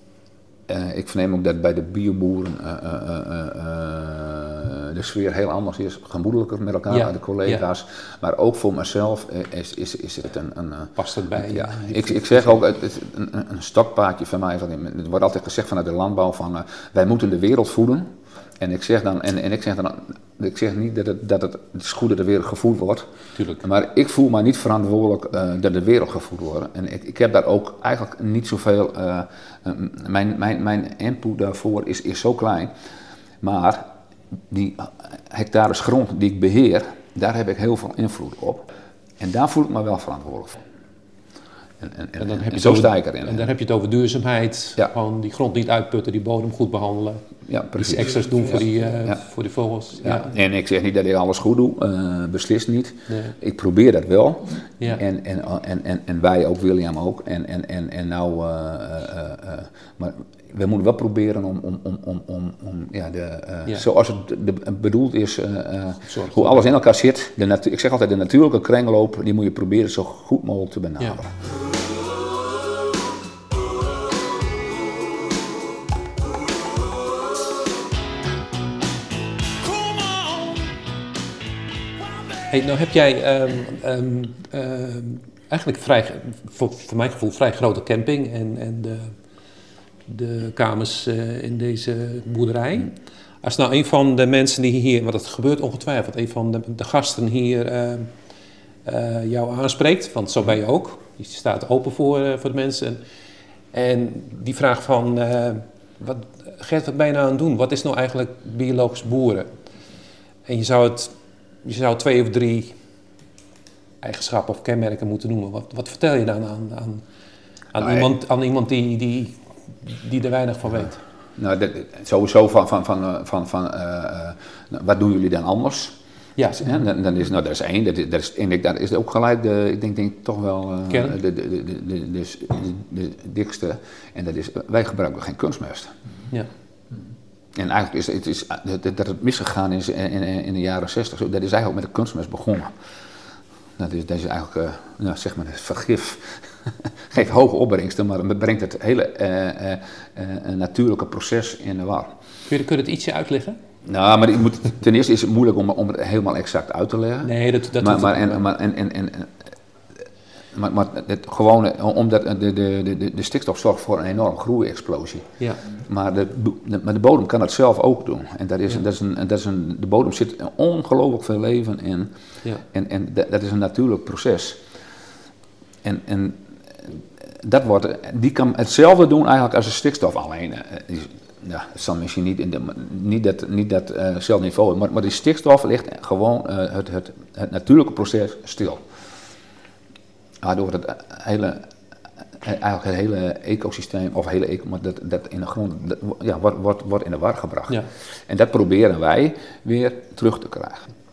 eh, ik verneem ook dat bij de bioboeren eh, eh, de sfeer heel anders is, gemoedelijker met elkaar, Ja, de collega's. Maar ook voor mezelf is, is, is het een... een Past het bij? ja, ik, ik zeg ook, het een, een- stokpaardje van mij. van- Er wordt altijd gezegd vanuit de landbouw van wij moeten de wereld voeden. En ik zeg dan, en, en ik zeg dan, ik zeg niet dat het, dat het, het is goed dat de wereld gevoed wordt. Tuurlijk. Maar ik voel mij niet verantwoordelijk dat de wereld gevoed wordt. En ik, ik heb daar ook eigenlijk niet zoveel. eh, mijn, mijn, mijn input daarvoor is, is zo klein. Maar die hectares grond die ik beheer, daar heb ik heel veel invloed op. En daar voel ik me wel verantwoordelijk voor. En, en, en, dan heb je zo sta ik erin. En dan heb je het over duurzaamheid. Ja. Gewoon die grond niet uitputten, die bodem goed behandelen. ja, Iets precies. extra's doen voor, Ja. die, eh, Ja. voor die vogels. Ja. Ja. En ik zeg niet dat ik alles goed doe, eh, beslist niet. Nee. Ik probeer dat wel. Ja. En, en, en, en, en wij ook, William ook. En, en, en, en nou, eh, maar we moeten wel proberen om, om, om, om, om, om ja, de, Ja. zoals het de, bedoeld is, hoe alles in elkaar zit. De ik zeg altijd, de natuurlijke kringloop, die moet je proberen zo goed mogelijk te benaderen. Hey, nou heb jij ehm, ehm, ehm, eigenlijk vrij, voor, voor mijn gevoel, vrij grote camping en, en de, de kamers eh, in deze boerderij. Als nou een van de mensen die hier, want dat gebeurt ongetwijfeld, een van de, de gasten hier eh, jou aanspreekt, want zo ben je ook. Je staat open voor, eh, voor de mensen. En die vraagt van, wat, Gert, wat ben je nou aan het doen? Wat is nou eigenlijk biologisch boeren? En je zou het je zou twee of drie eigenschappen of kenmerken moeten noemen. Wat, wat vertel je dan aan, aan, aan, Nou, iemand, aan iemand die, die, die er weinig van weet? Nou, sowieso van, van, van, eh, van, van eh, eh, nou, wat doen jullie dan anders? Ja, dan, dan is, nou, dat is één. Dat is, dat is, en ik, dat is ook gelijk, de, ik denk, denk toch wel de, de, de, de, de, dikste. En dat is, wij gebruiken geen kunstmest. ja. En eigenlijk is het, is, dat het misgegaan is in, in, in de jaren 60, dat is eigenlijk met de kunstmest begonnen. Dat is, dat is eigenlijk, uh, nou, zeg maar, het vergif. Geeft hoge opbrengsten, maar het brengt het hele uh, uh, natuurlijke proces in de war. Kun je, kun je het ietsje uitleggen? Nou, maar moet, ten eerste is het moeilijk om, om het helemaal exact uit te leggen. Nee, dat, dat maar, maar, en, maar, en, en, en, maar, maar het gewone, omdat de, de, de, de stikstof zorgt voor een enorme groeiexplosie. Ja. Maar de, de, maar de bodem kan het zelf ook doen. En dat is, dat is een, dat is een, de bodem zit ongelooflijk veel leven in. Ja. En, en dat is een natuurlijk proces. En, en dat wordt, die kan hetzelfde doen eigenlijk als de stikstof alleen. Ja, het zal misschien niet, in de, niet dat, niet datzelfde uh niveau, maar, maar die stikstof ligt gewoon uh, het, het, het natuurlijke proces stil waardoor het hele, eigenlijk het hele ecosysteem, of hele eco, maar dat, dat in de grond, dat, ja, wordt, wordt, wordt in de war gebracht. Ja. En dat proberen wij weer terug te krijgen.